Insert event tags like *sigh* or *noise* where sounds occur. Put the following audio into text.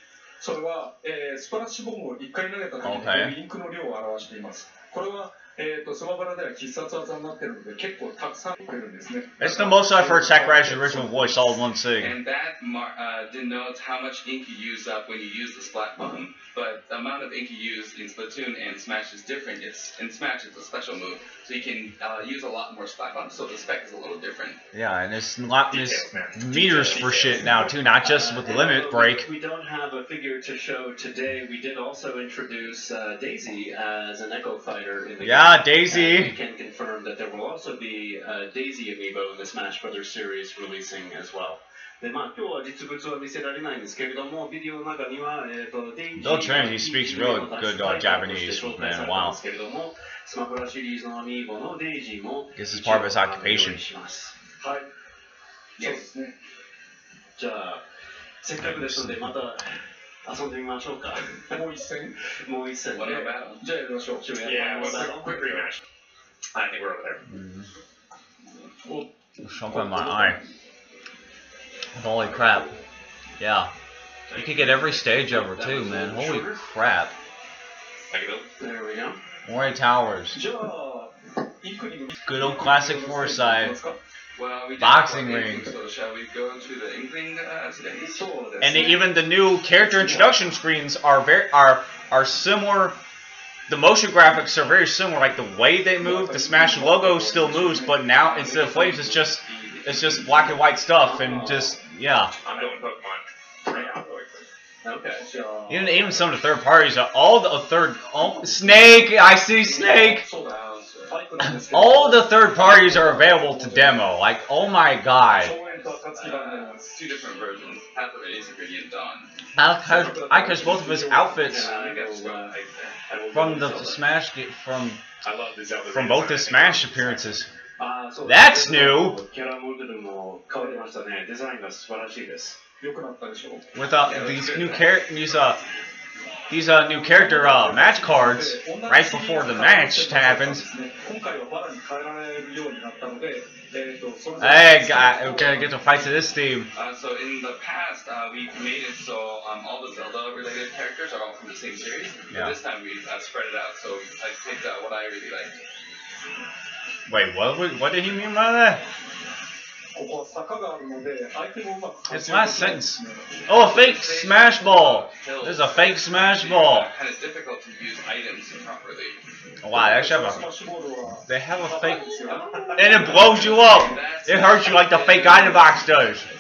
それは、えースプラッシュボムを1回投げた時に Okay. インクの量を表しています。これは It's the most I've heard Sakurai's original voice all in one sing. And that mar uh, denotes how much ink you use up when you use the splat button, But the amount of ink you use in Splatoon and Smash is different. It's, in Smash, it's a special move so you can uh, use a lot more splat buttons. So the spec is a little different. Yeah, and it's a lot there's meters for shit now too, not just with the limit break. We don't have a figure to show today. We did also introduce uh, Daisy as an Echo Fighter in the Yeah, game. Daisy. And we can confirm that there will also be a Daisy amiibo in the Smash Brothers series releasing as well. でまあ、今日は実物は見せられないんですけれども、ビデオの中には、えー、と電気 Bill he speaks really good Japanese, man. Wow. スマブラシリーズのアミーボのデイジーも This is part of his occupation. はい。そうですね。じゃあ、せっかくですので、また。遊んでみましょうか。もう一戦もう一戦で。じゃあやりましょう。Yeah, what's quick rematch? I think we're. Mm -hmm. Something in my oh, eye. Holy crap. Yeah. You could get every stage over too, man. Holy crap. There we go. Mori Towers. Good old classic Fourside. Well, boxing ring. So shall we go into the inkling uh, And even the new character introduction screens are very are are similar. The motion graphics are very similar, like the way they move. The Smash logo still moves, but now instead of flames, it's just it's just black and white stuff, and oh. just yeah. I'm doing Pokemon right now. Okay. So, even even some of the third parties all the third Snake. I see Snake. Uh, *laughs* all the third parties are available to demo. Like, oh my god. Two different versions. Half of it is done. I because both of his outfits from the Smash from from both his Smash appearances. That's new! キャラモデルも変わりましたね。デザインが素晴らしいです。よくなったでしょう With uh, these new character, these uh, these uh, new character uh, match cards right before the match happens. Hey, guy, we're gonna get to fight to this team. Uh, so in the past, uh, we made it so um, all the Zelda-related characters are all from the same series. Yeah. This time we uh, spread it out, so I picked out what I really liked. Wait, what? What did he mean by that? It's last sentence. Oh, a fake smash ball. This is a fake smash ball. Oh, wow, they actually have a. They have a fake. And it blows you up. It hurts you like the fake item box does.